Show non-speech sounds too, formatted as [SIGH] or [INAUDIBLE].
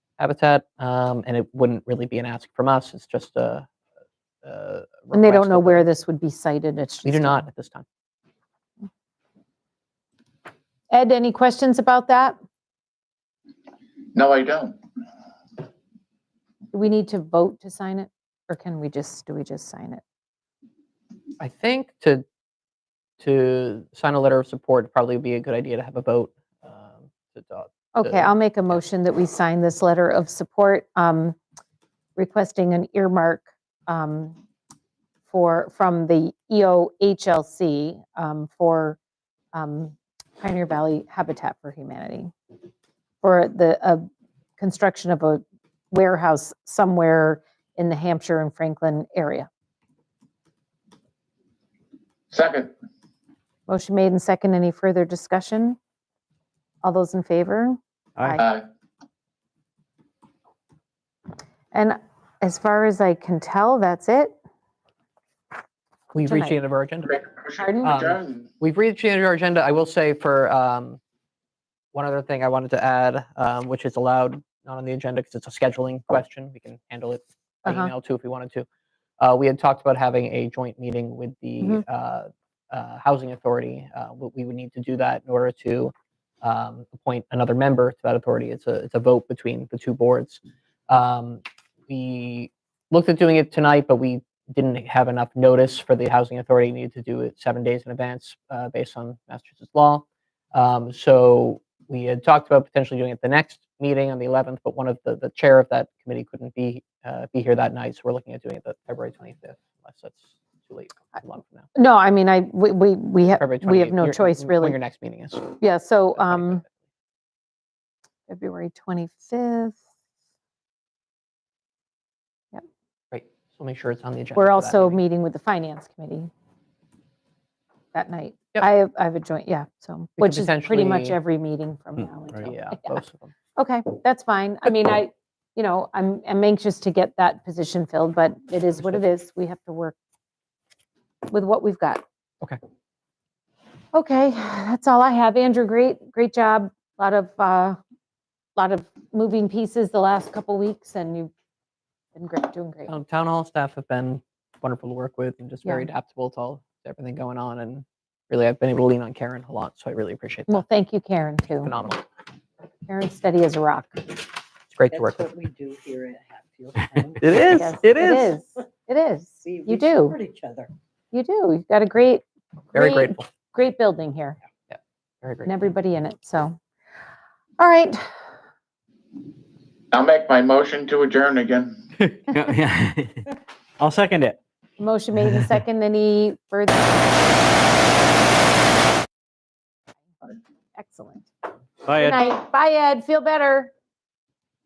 Habitat, um, and it wouldn't really be an ask from us. It's just a. a And they request don't know of- where this would be cited. It's We do just- not at this time. Ed, any questions about that? No, I don't. Do we need to vote to sign it? Or can we just, do we just sign it? I think to to sign a letter of support probably would be a good idea to have a vote. Um, to adopt. Okay, Uh, I'll make a motion that we sign this letter of support um, requesting an earmark um, for, from the E EOHLC um, for um, Pioneer Valley Habitat for Humanity for the uh, construction of a warehouse somewhere in the Hampshire and Franklin area. Second, Motion made and second. Any further discussion? All those in favor? Aye. aye. And as far as I can tell, that's it. We've reached Tonight. the end of our agenda. Make a motion Pardon? to Um, adjourn. We've reached the end of our agenda. I will say for um, one other thing I wanted to add, um, which is allowed not on the agenda because it's a scheduling question. We can handle it by Uh-huh. email too if we wanted to. Uh, we had talked about having a joint meeting with the Mhm. uh, uh, housing authority. Uh, we, we would need to do that in order to um, appoint another member to that authority. It's a it's a vote between the two boards. Um, we looked at doing it tonight, but we didn't have enough notice for the housing authority needed to do it seven days in advance uh, based on Massachusetts law. Um, so we had talked about potentially doing it the next meeting on the 11th, but one of the, the chair of that committee couldn't be uh, be here that night, so we're looking at doing it the February 25th, unless that's too late, too long from now. No, I mean, I, we, we, we have, February Uh, we have 28th, no your- choice when Your really. next meeting is. the Yeah, so, 25th. um, February 25th, Great. So we'll make sure it's on the agenda. we're for that also meeting. meeting with the finance committee that night. Yep. I have, I have a joint, yeah, so, We could which is pretty much potentially- every meeting from Hmm, now until. [LAUGHS] Yeah, most of them. Okay, that's fine. I mean, I, you know, I'm, I'm anxious to get that position filled, but it is what it is. We have to work with what we've got. Okay. Okay, that's all I have. Andrew, great, great job. Lot of, uh, lot of moving pieces the last couple weeks and you've been great, doing great. Town- Town hall staff have been wonderful to work with and just Yeah. very adaptable to all, to everything going on. And really, I've been able to lean on Karen a lot, so I really appreciate that. Well, thank you, Karen, too. Phenomenal. Karen's steady as a rock. It's great to That's work with. what we do here at Hatfield. Town. [LAUGHS] It is, Yes, it is. It is. We- we You do, support each other. you do. You've got a great, Very great- grateful, great building here. very and grateful. everybody in it, so. All right, I'll make my motion to adjourn again. Yeah, yeah. I'll second it. motion made and second, any further? Excellent. Bye, Good Ed. night, bye Ed, feel better,